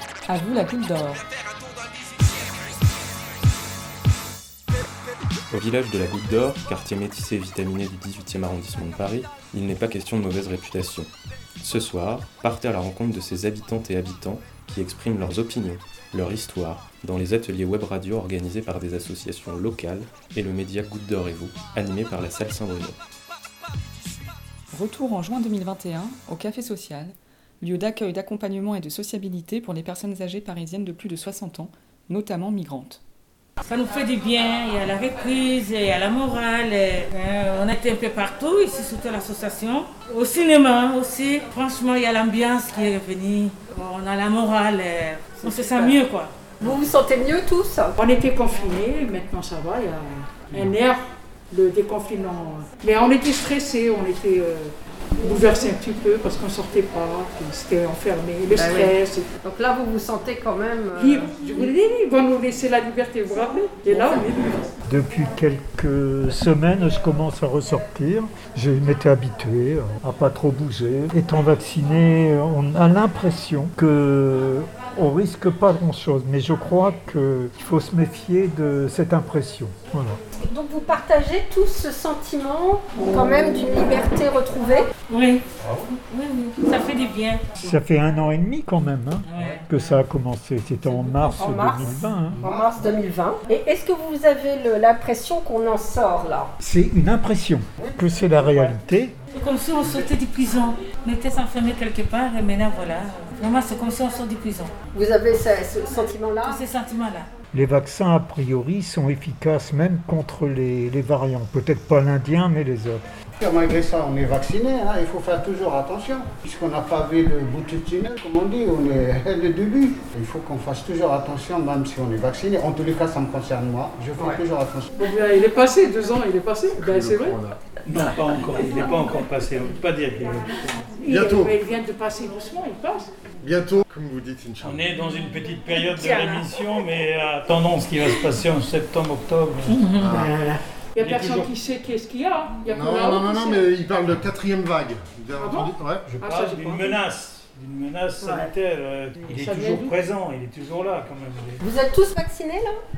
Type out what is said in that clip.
À vous la Coupe d'Or. Au village de la Goutte d'Or, quartier métissé et vitaminé du 18e arrondissement de Paris, il n'est pas question de mauvaise réputation. Ce soir, partez à la rencontre de ces habitantes et habitants qui expriment leurs opinions, leur histoire, dans les ateliers web radio organisés par des associations locales et le média Goutte d'Or et vous, animé par la salle Saint-Bruno. Retour en juin 2021 au Café Social, lieu d'accueil, d'accompagnement et de sociabilité pour les personnes âgées parisiennes de plus de 60 ans, notamment migrantes. Ça nous fait du bien, il y a la reprise, il y a la morale, et, euh, on était un peu partout, ici surtout à l'association. Au cinéma aussi, franchement il y a l'ambiance qui est revenue, on a la morale, et on se sent mieux quoi. Vous vous sentez mieux tous On était confinés, maintenant ça va, il y a un air de déconfinement. Mais on était stressés, on était euh, bouleversés un petit peu parce qu'on sortait pas, puis c'était enfermé, le Bah oui. stress. Donc là, vous vous sentez quand même euh, Libre. Je vous l'ai dit, ils vont nous laisser la liberté, vous vous rappelez Et là, on est libre. Depuis quelques semaines, je commence à ressortir. Je m'étais habitué à pas trop bouger. Étant vacciné, on a l'impression que on risque pas grand-chose, mais je crois qu'il faut se méfier de cette impression. Voilà. Donc vous partagez tous ce sentiment quand même d'une liberté retrouvée. Oui, oui, oui, ça fait du bien. Ça fait un an et demi quand même hein, Ouais. que ça a commencé. C'était en mars, En mars. 2020. hein. En mars 2020. Et est-ce que vous avez le- l'impression qu'on en sort là C'est une impression que c'est la réalité. C'est comme si on sortait de prison, on était enfermé quelque part et maintenant voilà. Vraiment c'est comme si on sort de prison, Vous avez ce, ce sentiment-là tous ces sentiments-là. Les vaccins, a priori, sont efficaces même contre les, les variants. Peut-être pas l'Indien, mais les autres. Malgré ça, on est vacciné, hein, il faut faire toujours attention, puisqu'on n'a pas vu le bout du tunnel, comme on dit, on est le début. Il faut qu'on fasse toujours attention, même si on est vacciné. En tous les cas, ça me concerne moi, je fais toujours attention. Bon, ben, il est passé, deux ans, il est passé. Ben, c'est vrai. Non, pas encore. Il n'est pas encore passé. On ne peut pas dire qu'il est. Il, Bientôt. il vient de passer doucement, il passe. Bientôt, comme vous dites, Inch'Allah. On est dans une petite période de rémission, mais à tendance qui va se passer en septembre, octobre. Il n'y Il a est personne toujours- qui sait qu'est-ce qu'il y a. Il y a que Non, non, la haute non, qui non, sait. mais il parle de quatrième vague. Vous avez Ah bon entendu Ouais, je Ah, ça, Parle j'ai pas d'une entendu. menace, d'une menace sanitaire. euh, Il Ça est vient d'où toujours présent, il est toujours là quand même. Il est- Vous êtes tous vaccinés là